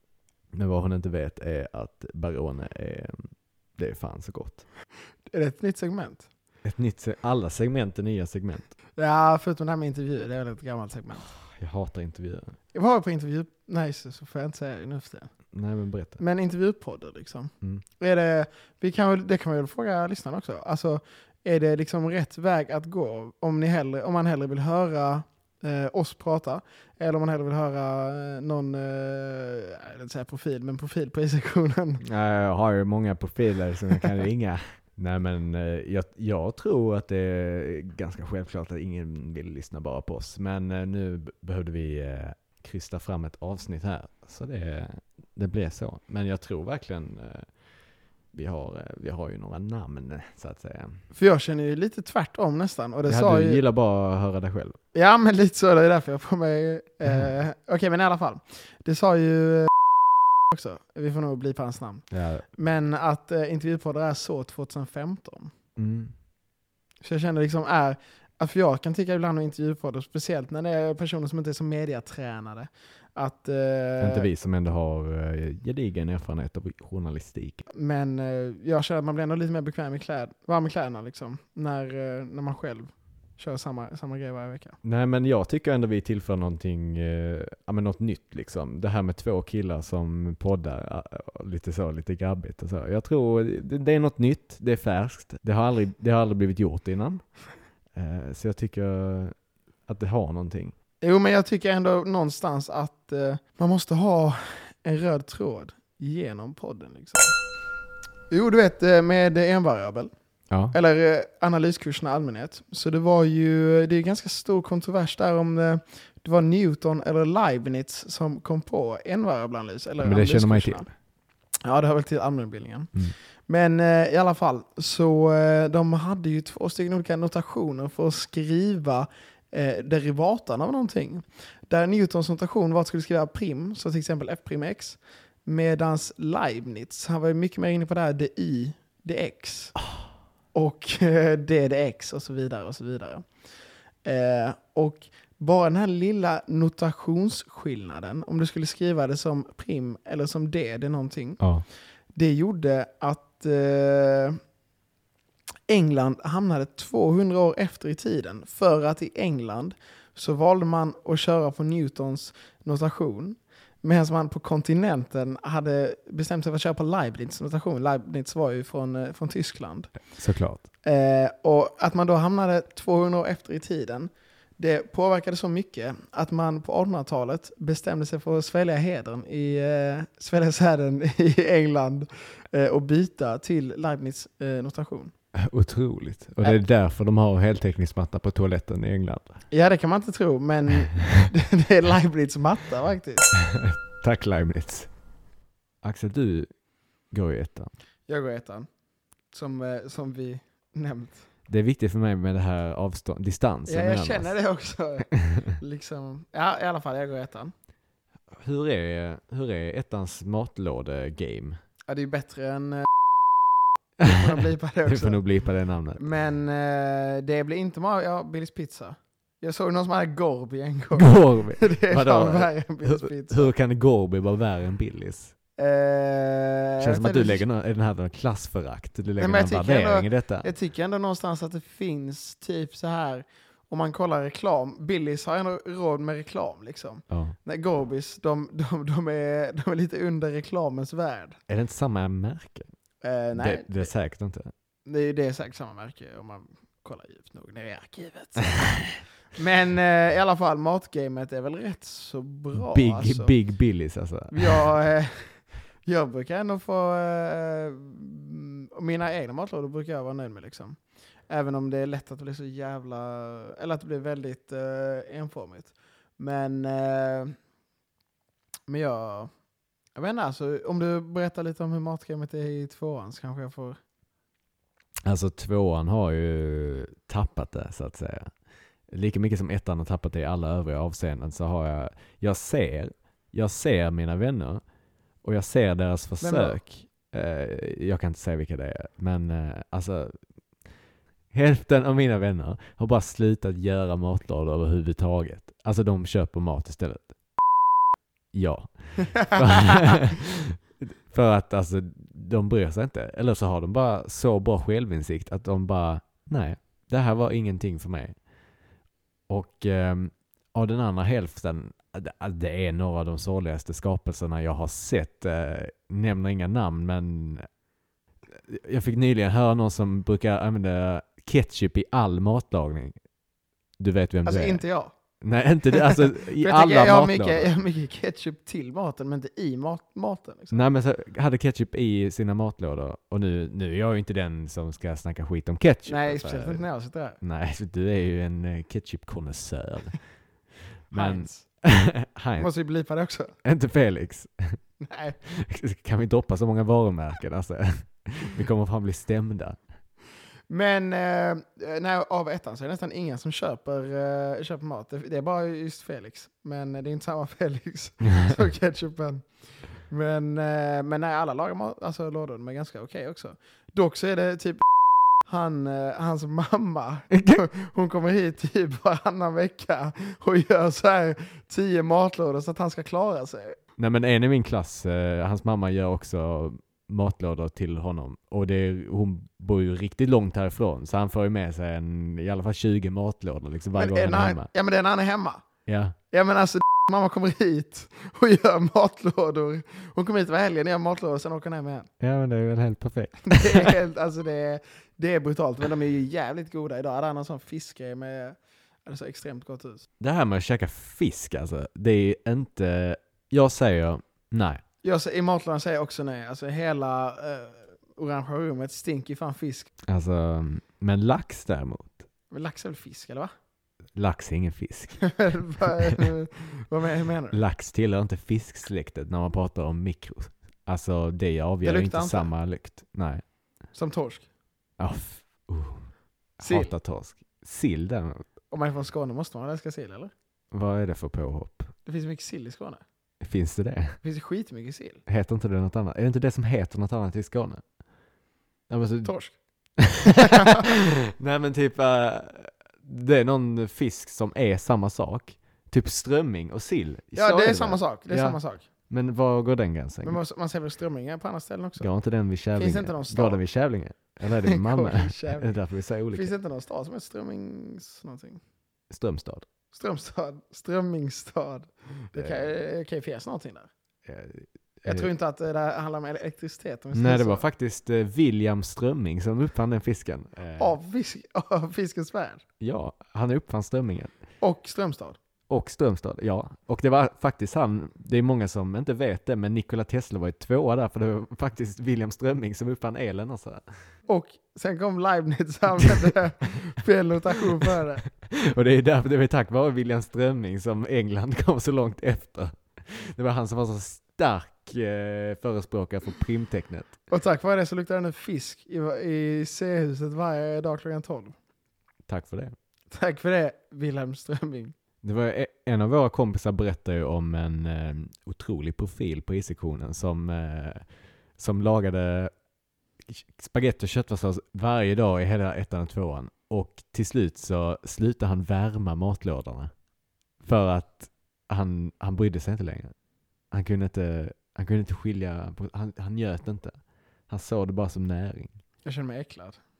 Men vad hon inte vet är att Barone är, det är fan så gott. Är det ett nytt segment? Ett nytt, se- alla segment är nya segment. Ja, förutom det här med intervjuer, det är väl ett gammalt segment. Jag hatar intervjuer. Jag var på intervju... Nej, just det, så får jag inte säga det nu för tiden. Nej men berätta. Men intervjupoddar liksom. Mm. Är det, vi kan, väl- det kan man väl fråga lyssnarna också. Alltså, är det liksom rätt väg att gå om, ni hellre, om man hellre vill höra eh, oss prata eller om man hellre vill höra eh, någon, eh, jag vill inte säga profil, men profil på i-sektionen. Nej, Jag har ju många profiler som jag kan ringa. Nej men eh, jag, jag tror att det är ganska självklart att ingen vill lyssna bara på oss. Men eh, nu b- behövde vi eh, krysta fram ett avsnitt här. Så det, det blev så. Men jag tror verkligen eh, vi har, eh, vi har ju några namn så att säga. För jag känner ju lite tvärtom nästan. Och det Ja, sa du ju, gillar bara att höra dig själv. Ja, men lite så. Det är därför jag får mig... Eh, Mm. Okej, men i alla fall. Det sa ju eh, också. Vi får nog bli på hans namn. Ja. Men att eh, intervjupoddar är så 2015. Mm. Så jag känner liksom är... att För jag kan tycka ibland om intervjupoddar, speciellt när det är personer som inte är så mediatränade. Att, eh, Inte vi som ändå har eh, gedigen erfarenhet av journalistik. Men eh, jag känner att man blir ändå lite mer bekväm i kläd, varm i kläderna liksom. När, eh, när man själv kör samma, samma grej varje vecka. Nej men jag tycker ändå vi tillför någonting, eh, ja, men något nytt liksom. Det här med två killar som poddar, eh, lite så, lite grabbigt och så. Jag tror det, det är något nytt, det är färskt, det har aldrig, det har aldrig blivit gjort innan. Eh, så jag tycker att det har någonting. Jo, men jag tycker ändå någonstans att eh, man måste ha en röd tråd genom podden. Liksom. Jo, du vet eh, med envariabel, Ja. eller eh, analyskurserna i allmänhet. Så det var ju, det är ganska stor kontrovers där om eh, det var Newton eller Leibniz som kom på envariabelanalys. Eller Men det känner man ju till. analyskurserna. Ja, det hör väl till allmänbildningen. Mm. Men eh, i alla fall, så eh, de hade ju två stycken olika notationer för att skriva eh, derivatan av någonting. Där Newtons notation var att skulle skriva prim, så till exempel f prim x, medans Leibniz, han var ju mycket mer inne på det här di, dx, och eh, ddx och så vidare och så vidare. Eh, och bara den här lilla notationsskillnaden, om du skulle skriva det som prim eller som d, det är någonting, Ja. det gjorde att eh, England hamnade 200 år efter i tiden. För att i England så valde man att köra på Newtons notation. Medan man på kontinenten hade bestämt sig för att köra på Leibniz notation. Leibniz var ju från, eh, från Tyskland. Såklart. Eh, och att man då hamnade 200 år efter i tiden, det påverkade så mycket att man på 1800-talet bestämde sig för att svälja hedern i, eh, svälja säden i England eh, och byta till Leibniz eh, notation. Otroligt. Och det är därför de har heltäckningsmatta på toaletten i England. Ja, det kan man inte tro, men det- det är Leibniz matta faktiskt. Tack Leibniz. Axel, du går i ettan. Jag går ettan, som, eh, som vi nämnt. Det är viktigt för mig med det här avstånd, distansen Ja, mellan jag oss. känner det också. Liksom, ja, i alla fall, jag går ettan. Hur är, hur är ettans matlåde-game? Ja, det är ju bättre än... eh, får nog blipa det Du också. får nog blipa det namnet. Men eh, det blir inte Mario, ja, Billys pizza. Jag såg någon som hade Gorby en gång. Gorby! det är Vadå? fan värre än Billys pizza. Hur kan Gorby vara värre än Billys? Eh, Känns som att du jag- lägger någon, är den här någon klassförakt, du lägger men jag någon tycker ändå- värdering i detta. Jag tycker ändå någonstans att det finns typ så här om man kollar reklam, Billys har ändå råd med reklam liksom. Ja. Nej, Gorbis, de, de, de, är, de är lite under reklamens värld. Är det inte samma märke? Eh, nej, Det, det är säkert inte. det, är ju- det är säkert samma märke om man kollar djupt nog ner i arkivet. Men eh, i alla fall, matgamet är väl rätt så bra. Big, alltså. big Billys alltså. Jag, eh, jag brukar ändå få... Eh, mm, mina egna matlådor brukar jag vara nöjd med. Liksom. Även om det är lätt att det blir så jävla... Eller att det blir väldigt eh, enformigt. Men... Eh, men jag... Jag vet inte, alltså, om du berättar lite om hur matgamet är i tvåan så kanske jag får... Alltså tvåan har ju tappat det så att säga. Lika mycket som ettan har tappat det i alla övriga avseenden så har jag, jag ser, jag ser mina vänner och jag ser deras försök. Eh, jag kan inte säga vilka det är, men eh, alltså hälften av mina vänner har bara slutat göra matlådor överhuvudtaget. Alltså de köper mat istället. Ja. För att alltså, de bryr sig inte. Eller så har de bara så bra självinsikt att de bara, nej, det här var ingenting för mig. Och ehm, av den andra hälften, det- det är några av de sorgligaste skapelserna jag har sett. Eh, nämner inga namn, men eh, jag fick nyligen höra någon som brukar använda ketchup i all matlagning. Du vet vem alltså det är? inte jag. Nej, inte det. Alltså i jag, alla tycker jag, har mycket, matlådor. jag har mycket ketchup till maten men inte i mat, maten. Liksom. Nej men så hade ketchup i sina matlådor och nu, nu är jag ju inte den som ska snacka skit om ketchup. Nej, Alltså, speciellt inte när jag sitter här. Nej, så du är ju en eh, ketchupkonnässör. Men, Heinz. Heinz. Måste ju blipa det också. Inte Felix. Nej. Kan vi droppa så många varumärken alltså? Vi kommer fan bli stämda. Men eh, nej, av ettan så är det nästan ingen som köper, eh, köper mat. Det, det är bara just Felix. Men det är inte samma Felix som ketchupen. Men, eh, men nej, alla lagar mat, alltså, lådor. De är ganska okej också. Dock så är det typ han, eh, hans mamma. Hon kommer hit typ varannan vecka och gör så här tio matlådor så att han ska klara sig. Nej men en i min klass, eh, hans mamma gör också matlådor till honom. Och det är, hon bor ju riktigt långt härifrån så han får ju med sig en, i alla fall 20 matlådor liksom varje Men, gång är han när är han, hemma. ja, men det är när han är hemma. Ja. Ja men alltså mamma kommer hit och gör matlådor. Hon kommer hit varje helgen och gör matlådor, sen åker hon hem igen. ja men det är väl helt perfekt. Det är, helt, alltså, det är, det är brutalt, men de är ju jävligt goda. Idag hade han en sån fiskgrej med det så extremt gott ut. Det här med att käka fisk alltså, det är inte... Jag säger nej. Jag, ser- I matlådan säger jag också nej. Alltså hela eh, orangea rummet stinker ju fan fisk. Alltså, men lax däremot. Men lax är väl fisk eller va? Lax är ingen fisk. Vad- Vad men- hur menar du? Lax tillhör inte fisksläktet när man pratar om mikro. Alltså det avgör Det ju luktar inte inte. samma lukt. Nej. Som torsk? Oh, f- oh. Sill? Hatar torsk. Sill däremot. Om man är från Skåne måste man älska sill eller? Vad är det för påhopp? Det finns mycket sill i Skåne. Finns det det? Det finns skitmycket sill. Heter inte det något annat? Är det inte det som heter något annat i Skåne? Ja, men så, Torsk? Nej men typ, eh, det är någon fisk som är samma sak. Typ strömming och sill. Ja Så det är väl? samma sak. Det är Ja. samma sak. Men var går den gränsen? Men man, man ser väl strömmingar på andra ställen också? Går inte den vid Kävlinge? Finns det inte någon stad? Går den vid Kävlinge? Eller är det vid Malmö? Går i det Kävlinge. är därför vi säger olika. Finns det inte någon stad som heter Strömmings någonting? Strömstad? Strömstad? Strömmingsstad? Det kan, det kan ju finnas någonting där. Eh, eh, Jag tror inte att det där handlar om elektricitet. Om vi säger Nej det så. var faktiskt eh, William Strömming som uppfann den fisken. Eh, Av, fisk, av Fiskens Värld. Ja, han uppfann strömmingen. Och Strömstad. Och Strömstad, ja. Och det var faktiskt han, det är många som inte vet det, men Nikola Tesla var ju tvåa där, för det var faktiskt William Strömming som uppfann elen och så. Och sen kom Leibniz och använde fel notation för det. Och det är därför, det var tack vare William Strömming som England kom så långt efter. Det var han som var så stark eh, förespråkare för primtecknet. Och tack vare det så luktar det nu fisk i, i C-huset varje dag klockan 12. Tack för det. Tack för det, Wilhelm Strömming. Det var e- en av våra kompisar berättade ju om en eh, otrolig profil på I-sektionen som, eh, som lagade spagetti och köttfärssås varje dag i hela ettan och tvåan. Och till slut så slutade han värma matlådorna. För att han, han brydde sig inte längre. Han kunde inte, han kunde inte skilja, på, han, han njöt inte. Han såg det bara som näring. Jag känner mig äcklad.